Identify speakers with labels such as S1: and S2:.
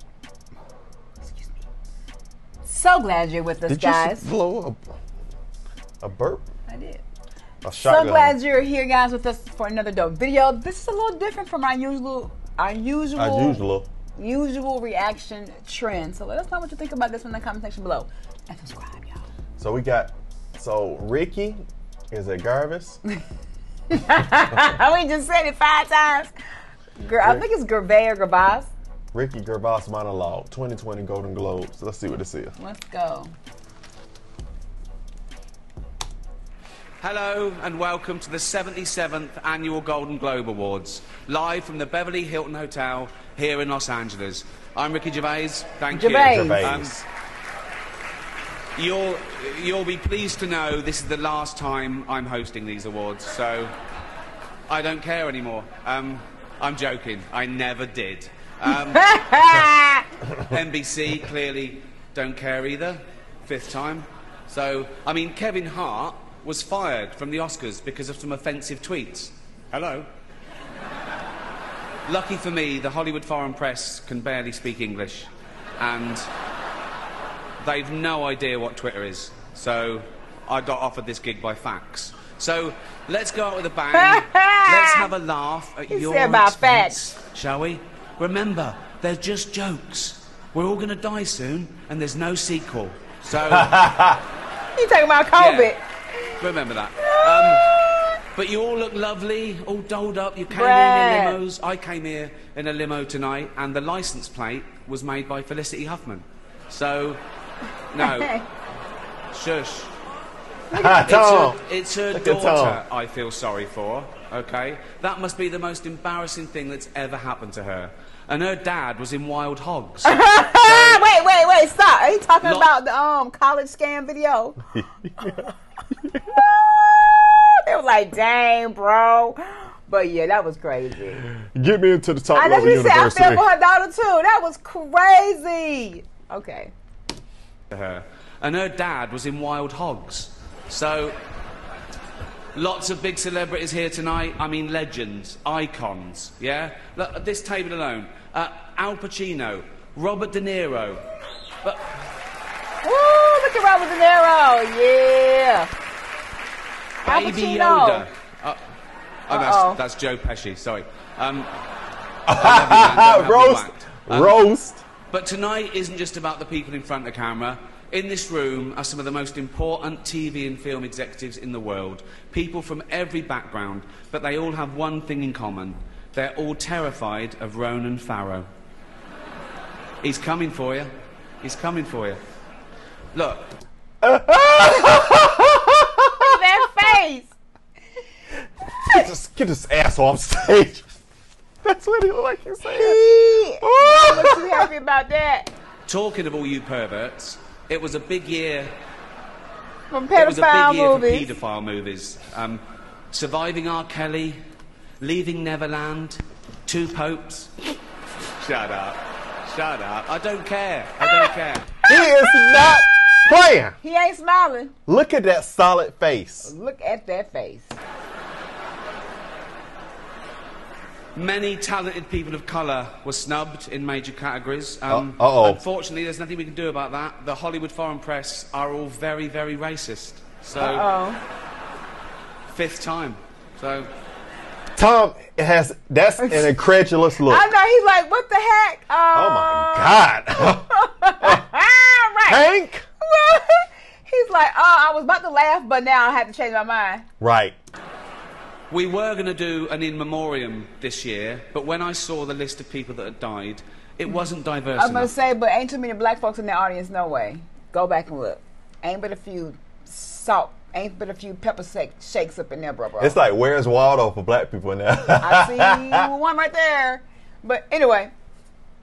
S1: Excuse me. So glad you're with us,
S2: Did
S1: guys.
S2: you blow a, a burp?
S1: I did.
S2: A
S1: So glad you're here, guys, with us for another dope video. This is a little different from our usual, our usual,
S2: As usual.
S1: Usual reaction trend. So let us know what you think about this in the comment section below, and subscribe, y'all.
S2: So we got. So Ricky is at Garvis.
S1: we just said it five times. Girl, I think it's Gervais or Gervais.
S2: Ricky Gervais monologue, 2020 Golden Globes. Let's see what this is.
S1: Let's go.
S3: Hello and welcome to the 77th Annual Golden Globe Awards, live from the Beverly Hilton Hotel here in Los Angeles. I'm Ricky Gervais. Thank
S1: Gervais.
S3: you.
S2: Gervais.
S3: Um, you'll, you'll be pleased to know this is the last time I'm hosting these awards, so I don't care anymore. Um, I'm joking. I never did. Um, NBC clearly don't care either. Fifth time. So, I mean, Kevin Hart was fired from the Oscars because of some offensive tweets. Hello. Lucky for me, the Hollywood Foreign Press can barely speak English, and they've no idea what Twitter is. So, I got offered this gig by fax. So, let's go out with a bang. let's have a laugh at your
S1: about
S3: expense, shall we? Remember, they're just jokes. We're all going to die soon, and there's no sequel. So.
S1: You talking about COVID?
S3: Remember that. Um, but you all look lovely, all dolled up. You came
S1: Brad.
S3: here in limos. I came here in a limo tonight, and the license plate was made by Felicity Huffman. So, no, shush. It's her, it's her daughter I feel sorry for, okay? That must be the most embarrassing thing that's ever happened to her. And her dad was in Wild Hogs.
S1: Ah, wait, wait, wait, stop. Are you talking
S3: Lo-
S1: about the um college scam video? they were like, dang, bro. But yeah, that was crazy.
S2: Get me into the top
S1: I know
S2: level
S1: you said I
S2: university.
S1: feel for her daughter too. That was crazy. Okay.
S3: to her. And her dad was in Wild Hogs. So, lots of big celebrities here tonight. I mean, legends, icons, yeah? Look, at this table alone. Uh, Al Pacino, Robert De Niro. But
S1: Woo, look at Robert De Niro. Yeah. Al
S3: Baby
S1: Pacino.
S3: Yoda. Uh, oh,
S1: Uh-oh.
S3: that's, that's Joe Pesci, sorry. Um, I love you, man. Don't have me
S2: roast.
S3: Um,
S2: roast.
S3: But tonight isn't just about the people in front of the camera. In this room are some of the most important TV and film executives in the world. People from every background, but they all have one thing in common. They're all terrified of Ronan Farrow. He's coming for you. He's coming for you. Look,
S1: that face.
S2: Get this, get this ass off stage. That's what he look like he's saying.
S1: I'm too happy about that.
S3: talking of all you perverts, it was a big year
S1: From pedophile
S3: It was a
S1: pedophile
S3: big year
S1: movies.
S3: for paedophile movies. Um, Surviving R. Kelly, Leaving Neverland, Two Popes. Shut up. Shut up. I don't care. I don't care.
S2: He is not playing.
S1: he ain't smiling.
S2: Look at that solid face.
S1: Look at that face.
S3: Many talented people of colour were snubbed in major categories. Um,
S2: Uh- uh-oh.
S3: Unfortunately, there's nothing we can do about that. The Hollywood foreign press are all very, very racist. So,
S1: Oh.
S3: fifth time. So,
S2: Tom has that's an incredulous look.
S1: I know. He's like, what the heck?
S2: Oh my God.
S1: God. right.
S2: Hank.
S1: He's like, oh, I was about to laugh, but now I have to change my mind.
S2: Right.
S3: We were going to do an in memoriam this year, but when I saw the list of people that had died, it wasn't diverse
S1: enough. I'm gonna say, but ain't too many black folks in the audience. No way. Go back and look. Ain't but a few salt. Ain't but a few pepper shake, shakes up in there, bro, bro.
S2: It's like where's Waldo for black people now?
S1: I see one right there. But anyway,